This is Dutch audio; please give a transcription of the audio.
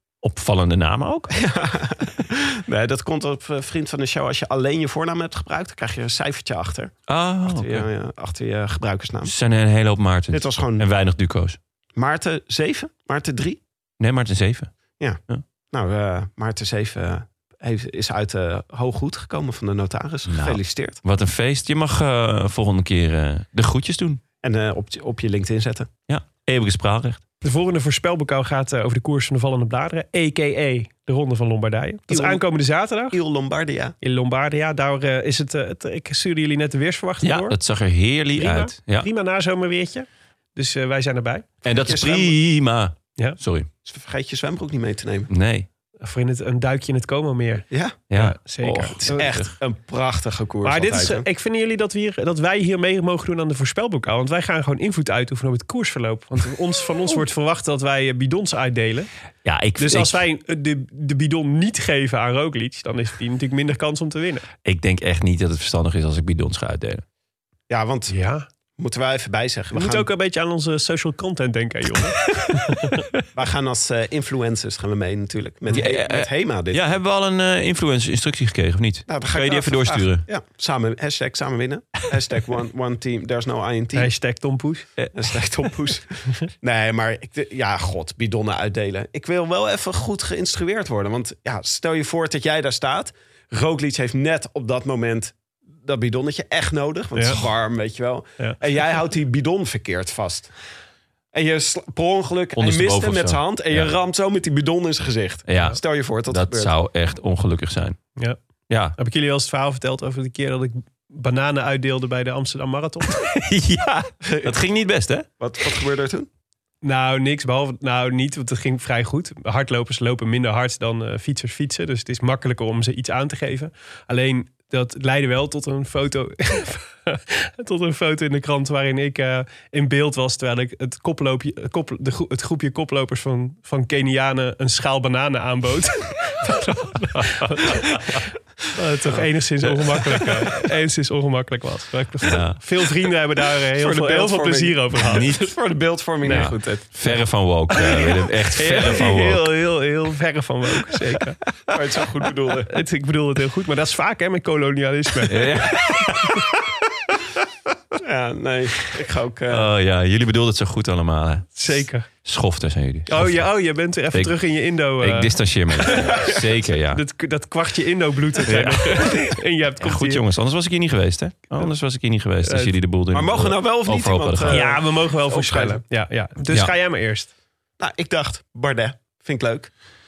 Opvallende namen ook. nee, dat komt op eh, Vriend van de Show. Als je alleen je voornaam hebt gebruikt, dan krijg je een cijfertje achter. Oh, oké. Achter, je, eh, achter je gebruikersnaam. Dus er zijn een hele hoop Maarten. Dit was gewoon En weinig Duco's. Maarten 7, Maarten 3. Nee, Maarten 7. Nou, eh, Maarten 7 heeft, is uit de hooggoed gekomen van de notaris. Nou. Gefeliciteerd. Wat een feest. Je mag eh, volgende keer eh, de groetjes doen. En eh, op, op je LinkedIn zetten. Ja, eeuwige spraalrecht. De volgende voorspelbokaal gaat eh, over de koers van de vallende bladeren. A.k.a. de Ronde van Lombardije. Dat is Ion- aankomende zaterdag Il Lombardia. in Lombardia. Daar eh, is het, eh, het- Ik stuurde jullie net de weersverwachting Ja, door. dat zag er heerlijk Prima. uit. Ja. Prima nazomerweertje. Dus eh, wij zijn erbij. En dat is Vergeet je prima. Ja. Sorry. Dus vergeet je zwembroek niet mee te nemen. Nee. Voor in het, een duikje in het Como-meer. Ja, Oh, Ja, Ja, zeker. Och, Het het is echt een prachtige koers. Maar dit is, altijd, eh, ik vind jullie dat, we hier, dat wij hier mee mogen doen aan de voorspelbokaal. Want wij gaan gewoon invloed uitoefenen op het koersverloop. Want ons, van ons wordt verwacht dat wij eh, bidons uitdelen. ja, ik, Dus ik- als wij eh, de, de bidon niet geven aan Roglic... dan is die natuurlijk minder kans om te winnen. ik denk echt niet dat het verstandig is als ik bidons ga uitdelen. hè? Ja, want Ja. moeten we wel even bij zeggen. We We moeten gaan, ook een beetje aan onze social content denken, hè, jongen. wij gaan als eh, influencers gaan we mee natuurlijk. Met, Ja, ja, ja. met Hema dit. Ja, hebben we al een eh influencer instructie gekregen of niet? Nou, dan ga Kan ik je die daar even doorsturen? vragen. Ja, samen, hashtag samen winnen. Hashtag one, one team, there's no I in team. Hashtag Tompoes. Hashtag tompoes. nee, maar ik, ja, god, bidonnen uitdelen. Ik wil wel even goed geïnstrueerd worden. Want ja, stel je voor dat jij daar staat. Roglic heeft net op dat moment dat bidonnetje echt nodig. Want het is Ja. warm, weet je wel. Ja. En jij houdt die bidon verkeerd vast. En je sla- per ongeluk, hij Ondersteboven mist hem of met zo. zijn hand. En Ja. je ramt zo met die bidon in zijn gezicht. Ja, Stel je voor dat dat dat gebeurt. zou echt ongelukkig zijn. Ja. Ja. Heb ik jullie wel eens het verhaal verteld over de keer dat ik bananen uitdeelde bij de Amsterdam Marathon? ja, dat ging niet best, hè? Wat, wat gebeurde er toen? nou, niks. Behalve, nou niet, want het ging vrij goed. Hardlopers lopen minder hard dan eh, fietsers fietsen. Dus het is makkelijker om ze iets aan te geven. Alleen, dat leidde wel tot een foto, tot een foto in de krant waarin ik eh, in beeld was. Terwijl ik het, koploopje, het kop, de gro- het groepje koplopers van, van Kenianen een schaal bananen aanbood. Wat toch enigszins ongemakkelijk, eh, enigszins ongemakkelijk was. Maar ik- Ja. Veel vrienden hebben daar eh, heel, de veel, heel veel beeldvorming. plezier over gehad. Niet Voor de beeldvorming Ja. niet goed. Ed. verre van woke. eh, Willem. Echt verre van woke. heel, heel, heel verre van woke, zeker. Maar het zo goed bedoelde. Het- ik bedoel het heel goed, maar dat is vaak hè, met kolonialisme. Ja. Ja, nee. Ik ga ook... eh, Oh ja, jullie bedoelden het zo goed allemaal. Hè. Zeker. Schofter zijn jullie. Oh, ja, oh, je bent weer even Ik- terug in je Indo. eh, Ik distancieer me. Zeker, ja. dat, dat kwartje Indo-bloed. dat jij nog- en je hebt Ja, goed hier. jongens, anders was ik hier niet geweest, hè? Anders was ik hier niet geweest als jullie de boel doen. maar mogen we nou wel of niet? Overhoop Want, hadden eh, gehaald. Ja, we mogen wel voorspellen. opschrijven. Ja, ja. Dus Ja. ga jij maar eerst. Nou, ik dacht, Bardet. Vind ik leuk.